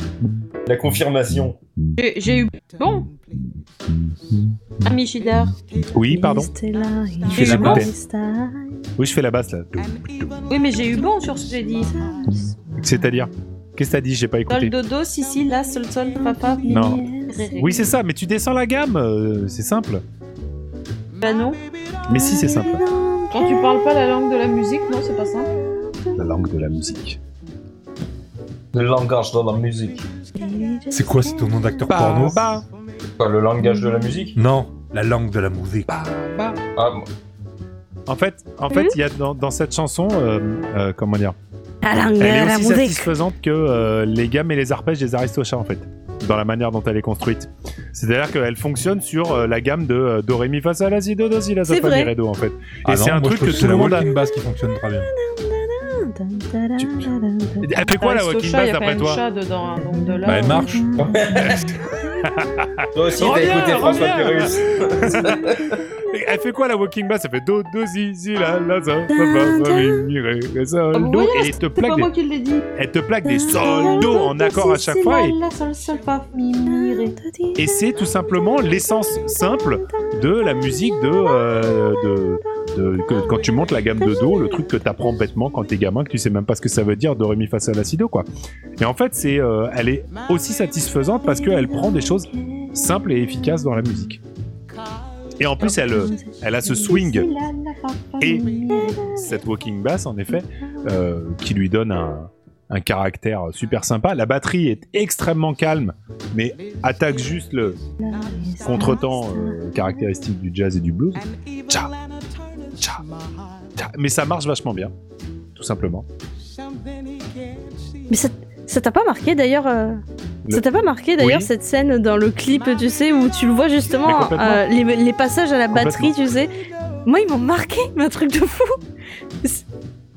la confirmation. J'ai- J'ai eu bon. Ami Shida. Oui, pardon. Stella, fais la Stella, basse. Stella. Oui, je fais la basse là. Oui, mais j'ai eu bon sur ce que j'ai dit. C'est-à-dire Qu'est-ce que t'as dit J'ai pas Sol, écouté. dodo, si, si, la, sol, sol, papa, mi, Non. mi, ré, ré. Oui, c'est ça, mais tu descends la gamme, euh, c'est simple. Bah non. Mais si, c'est simple. Quand tu parles pas la langue de la musique, non, c'est pas ça. La langue de la musique. Le langage dans la musique. C'est quoi, c'est ton nom d'acteur porno Bah, Quoi, le langage de la musique Non, la langue de la musique. bah. Ah, bon. En fait, en Mhm. fait, il y a dans, dans cette chanson, euh, euh, comment dire, La langue de elle est la aussi musique. satisfaisante que euh, les gammes et les arpèges des aristochats en fait, dans la manière dont elle est construite. C'est-à-dire qu'elle fonctionne sur euh, la gamme de euh, do ré mi fa sol la si do do si la sol C'est fa mi vrai. ré do en fait. Ah et c'est non, un moi, je truc trouve que c'est tout le la monde a. walking bass qui fonctionne très bien. Elle fait quoi la Avec ce walking chat, y bass a quand d'après même toi chat dedans, hein, donc de là. Bah, elle marche. Ouais. Toi aussi, t'as Reviens, écouté François reviens. Pérus. Et Elle fait quoi la walking bass Elle fait do do si si la la ça ça va ça mi mi ré ré sol Ah, vous do voyez, et elle te C'est plaque pas des, moi Ah, qui l'ai dit. elle te plaque des sol do en accord à chaque fois et, La sol sol fa mi mi ré. et c'est tout simplement l'essence simple de la musique de, euh, de, de- que- quand tu montes la gamme de do le truc que t'apprends bêtement quand t'es gamin que tu sais même pas ce que ça veut dire de rémi face à l'acido quoi. Et en fait c'est euh, elle est aussi satisfaisante parce qu'elle prend des choses simples et efficaces dans la musique. Et en plus elle euh, elle a ce swing et cette walking bass en effet euh, qui lui donne un, un caractère super sympa la batterie est extrêmement calme mais attaque juste le contretemps euh, caractéristique du jazz et du blues Tcha, tcha, tcha. Ah, mais ça marche vachement bien tout simplement Mais ça ça t'a pas marqué d'ailleurs euh, Le- Ça t'a pas marqué d'ailleurs Oui. cette scène dans le clip, tu sais, où tu le vois Mais justement complètement. euh, les, les passages à la batterie, tu sais. Moi, ils m'ont marqué, mais un truc de fou. C'est-